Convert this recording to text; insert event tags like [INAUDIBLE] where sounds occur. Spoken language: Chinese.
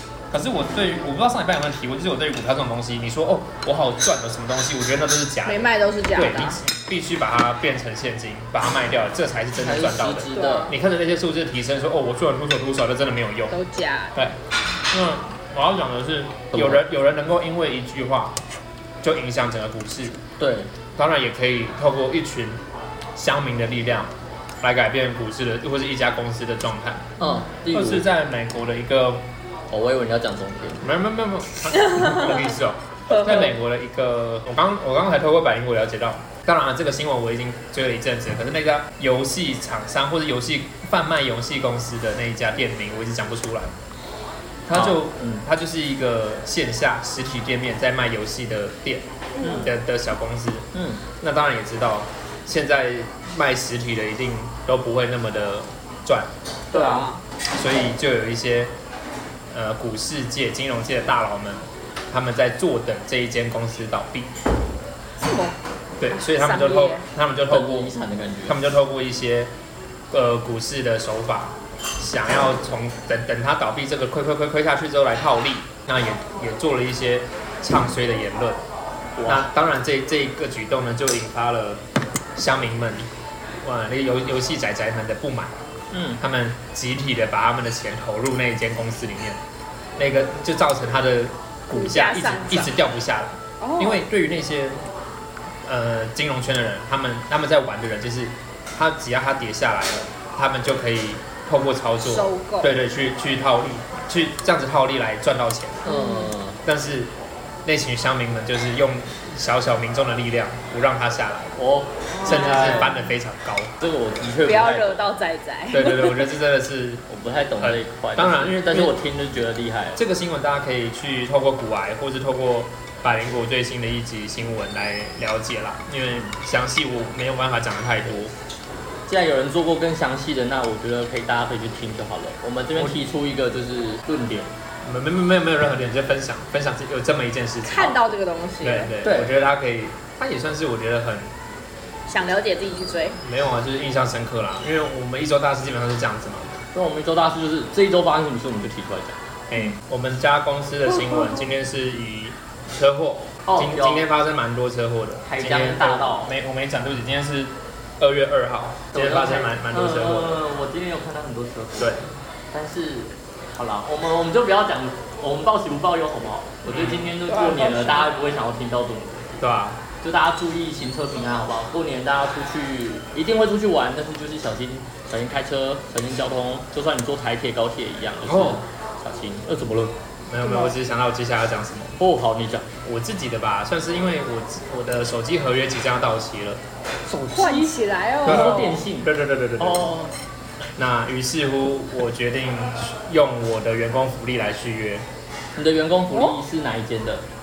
可是我对于我不知道上礼拜有没有提过，就是我对于股票这种东西，你说哦我好赚的什么东西，我觉得那都是假的没，卖都是假对的你啊，必须把它变成现金，把它卖掉，这才是真才的是赚到的。实质对的啊。你看着那些数字提升，说哦我赚了多少多少，那真的没有用。都假的。对，那我要讲的是，有人有人能够因为一句话就影响整个股市，对，当然也可以透过一群乡民的力量来改变股市的，或是一家公司的状态。嗯，例如或，是在美国的一个，哦，我以为你要讲中天，没没没没，不好意思哦，在美国的一个，我刚我刚才透过百灵果了解到。当然、了，这个新闻我已经追了一阵子了，可是那家游戏厂商或者游戏贩卖游戏公司的那一家店名，我一直讲不出来。他就好嗯它就是一个线下实体店面在卖游戏的店的的小公司。嗯，那当然也知道，现在卖实体的一定都不会那么的赚，对啊，所以就有一些呃股市界、金融界的大佬们，他们在坐等这一间公司倒闭，什么？对，所以他们就商透业，他们就透本地过遗产的感他觉。们就透过一些呃股市的手法，想要从等等它倒闭这个亏亏亏亏下去之后来套利，那也也做了一些唱衰的言论。那当然这这一个举动呢，就引发了乡民们哇那个游游戏仔仔们的不满，嗯，他们集体的把他们的钱投入那一间公司里面，那个就造成它的股价一股价直上一涨直掉不下来。哦因为对于那些呃金融圈的人，他们他们在玩的人，就是他只要他跌下来了，他们就可以透过操作收购对对，去去套利，去这样子套利来赚到钱。嗯，但是那群乡民们就是用小小民众的力量，不让他下来，哦，甚至是翻得非常高。这个我的确不不要太，惹到仔仔。对对对，我觉得这真的是我不太懂这一块。当然因为但是我听就觉得厉害。这个新闻，大家可以去透过古癌，或是透过百灵果最新的一集新闻来了解啦，因为详细我没有办法讲的太多。既然有人做过更详细的，那我觉得可以，大家可以去听就好了。我们这边提出一个就是论点，没没没没有没有任何点，就分享分享有这么一件事情。看到这个东西，对对，对我觉得他可以，他也算是我觉得很想了解自己去追。没有啊，就是印象深刻啦。因为我们一周大事基本上是这样子嘛。那我们一周大事就是这一周发生什么事我们就提出来讲。哎、我们家公司的新 [LAUGHS] 闻今天是以车祸，哦今有今天发生蛮多车祸的。台今江天哦大道没我没讲对不起，今天是二月二号，今天发生蛮蛮多车祸嗯，的。我今天有看到很多车祸。对，但是好了，我们我们就不要讲，我们报喜不报忧好不好？我觉得今天就过年啊了，大家不会想要听到这种，对啊吧、就大家注意行车平安好不好？过年大家出去一定会出去玩，但是就是小心小心开车，小心交通，就算你坐台铁高铁一样，就是哦小心。呃，怎么了？没有没有，我只是想到我接下来要讲什么。哦，好，你讲。我自己的吧，算是因为我自我的手机合约即将要到期了。手换起来你说哦，电信？对对对对对嗯对。哦，那于是乎，我决定用我的员工福利来续约，你的员工福利是哪一间的？